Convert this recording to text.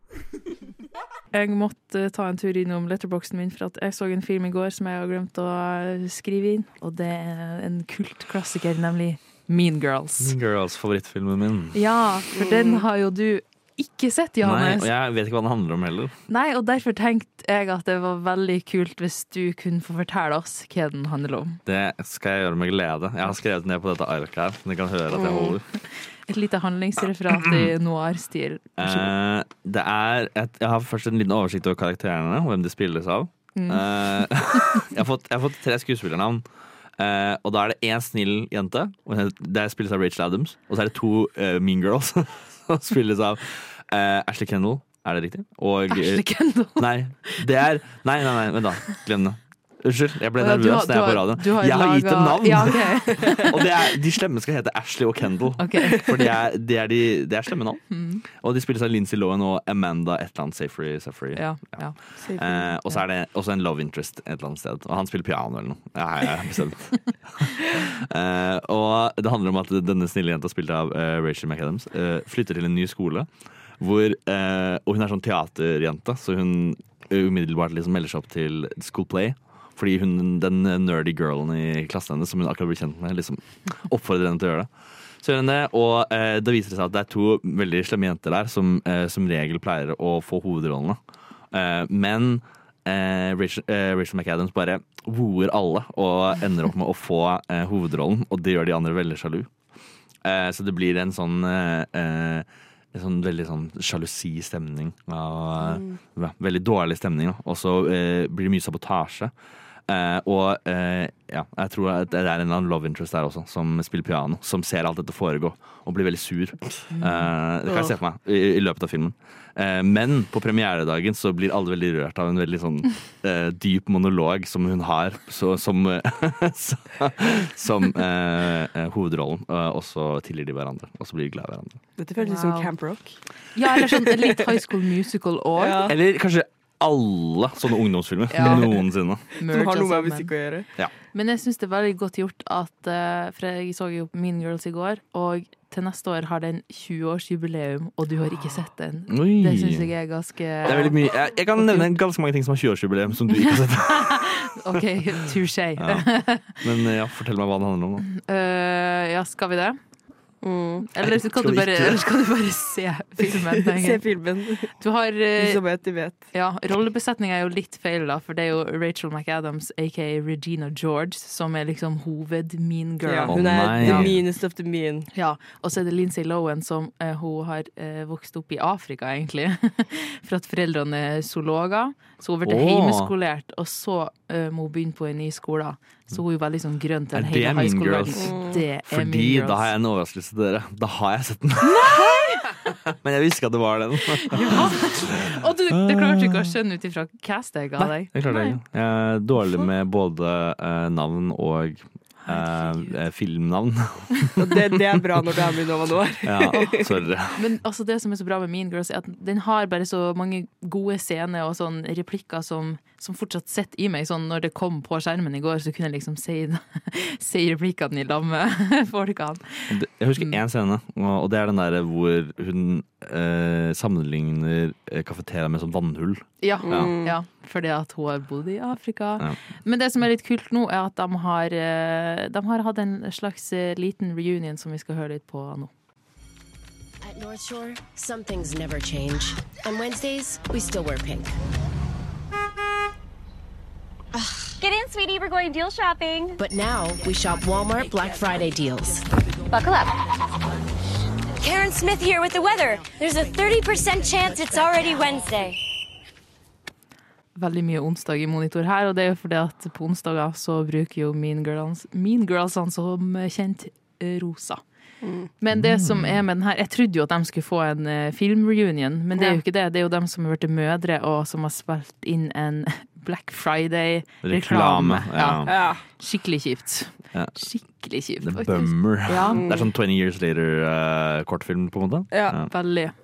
Jeg måtte ta en tur innom letterboxen min, for at jeg så en film i går som jeg har glemt å skrive inn. Og det er en kultklassiker, nemlig Mean Girls. Mean Girls, favorittfilmen min. Ja, for den har jo du ikke sett, Nei, og jeg vet ikke hva den handler om heller. Nei, og derfor tenkte jeg at det var veldig kult hvis du kunne få fortelle oss hva den handler om. Det skal jeg gjøre med glede. Jeg har skrevet ned på dette arket her. så Dere kan høre at jeg holder. Et lite handlingsreferat i noir-stil. Eh, det er et, Jeg har først en liten oversikt over karakterene og hvem de spilles av. Mm. Eh, jeg, har fått, jeg har fått tre skuespillernavn. Eh, og da er det én snill jente. Og det spilles av Rachel Adams. Og så er det to uh, mean girls som spilles av uh, Ashley Kendall. Er det riktig? Og, Ashley Kendall. Nei, det er Nei, nei, nei, vent da. Glem det. Unnskyld, jeg ble nervøs da jeg er på radioen. har Jeg har gitt dem navn! Ja, okay. og det er, de slemme skal hete Ashley og Kendall. Okay. For det er, de er, de, de er slemme navn. Mm. Og de spilles av Lindsay Lohan og Amanda et eller annet Safari. Safari. Ja, ja. Eh, og så er det også en love interest et eller annet sted. Og han spiller piano eller noe. Ja, jeg har bestemt. eh, og det handler om at denne snille jenta, spilt av uh, Rachel McAdams, uh, flytter til en ny skole. Hvor, eh, og hun er sånn teaterjente, så hun umiddelbart liksom melder seg opp til school play. Fordi hun, den nerdy girlen i klassen hennes som hun akkurat ble kjent med, liksom oppfordrer henne til å gjøre det. Så gjør hun det, og eh, da viser det seg at det er to veldig slemme jenter der som eh, som regel pleier å få hovedrollene. Eh, men eh, Rachel, eh, Rachel McAdams bare woer alle og ender opp med å få eh, hovedrollen, og det gjør de andre veldig sjalu. Eh, så det blir en sånn en sånn veldig sånn sjalusi stemning. av, ja, veldig dårlig stemning. Og så eh, blir det mye sabotasje. Eh, og eh, ja, jeg tror at det er en eller annen love interest der også, som spiller piano. Som ser alt dette foregå og blir veldig sur. Eh, det kan jeg se for meg i, i løpet av filmen. Eh, men på premieredagen så blir alle veldig rørt av en veldig sånn eh, dyp monolog som hun har så, som, som hovedrollen. Og så tilgir de hverandre, og så blir de glad i hverandre. Dette føles som Camp Rock. ja, eller sånn litt High School Musical òg. Ja. Eller kanskje alle sånne ungdomsfilmer Ja. noensinne. Som har noe med musikk å gjøre. Men jeg syns det er veldig godt gjort at eh, For jeg så jo Mean Girls i går, og til neste år har den 20-årsjubileum, og du har ikke sett den. Oi. Det syns jeg er ganske Det er veldig mye. Jeg, jeg kan nevne ganske mange ting som har 20-årsjubileum som du ikke har sett. OK, touché. Ja. Men ja, fortell meg hva det handler om. Da. Uh, ja, skal vi det? Mm. Eller så kan du bare, skal du bare se filmen? Se filmen. Du har De eh, som vet, de vet. Ja, rollebesetninga er jo litt feil, da, for det er jo Rachel McAdams, aka Regina George, som er liksom hoved-mean girl. Ja, hun er oh, the meanest of the mean. Ja, og så er det Lindsay Lohan som uh, hun har uh, vokst opp i Afrika, egentlig. For at foreldrene er zoologer. Så hun ble oh. hjemmeskolert, og så må hun begynne på en ny skole. Så hun er jo veldig sånn grønn til hele high school Girls? Det er Fordi Mean Girls. da har jeg en overraskelse til dere. Da har jeg sett den. Men jeg visste ikke at det var den. Og du, det klarte du ikke å skjønne ut ifra castet jeg ga deg. Jeg klarte Nei. ikke. Jeg er dårlig med både eh, navn og eh, filmnavn. Det, det er bra når du er med i Nova Noir. Ja, sorry. Men altså, det som er så bra med Mean Girls, er at den har bare så mange gode scener og sånn replikker som, som fortsatt sitter i meg. Sånn når det kom på skjermen i går, så kunne jeg liksom si, si replikkene i lag med folkene. Jeg husker én scene, og det er den der hvor hun eh, sammenligner kafetera kafeteria med sånn vannhull. Ja, Ja. ja. fordi at hun har bodd i Afrika. Ja. Men det som er litt kult nå, er at de har, eh, de har hatt en slags eh, liten reunion som vi skal høre litt på nå. At North Shore, some things never change. On Wednesdays, we still wear pink. Get in, sweetie. We're going deal shopping. But now we shop Walmart Black Friday deals. Buckle up. Karen Smith here with the weather. There's a 30% chance it's already Wednesday. Veldig mye onsdag i monitor her, og det er jo fordi at på onsdager så bruker jo Mean Girls, mean Girlsene som kjent rosa. Men det som er med den her Jeg trodde jo at de skulle få en eh, filmreunion, men det er jo ikke det. Det er jo dem som har blitt mødre, og som har spilt inn en Black Friday-reklame. Ja. ja. Skikkelig kjipt. Ja. Skikkelig kjipt. Det faktisk. bummer. Ja. Det er sånn 20 Years Later-kortfilm, på en måte. Ja. Veldig.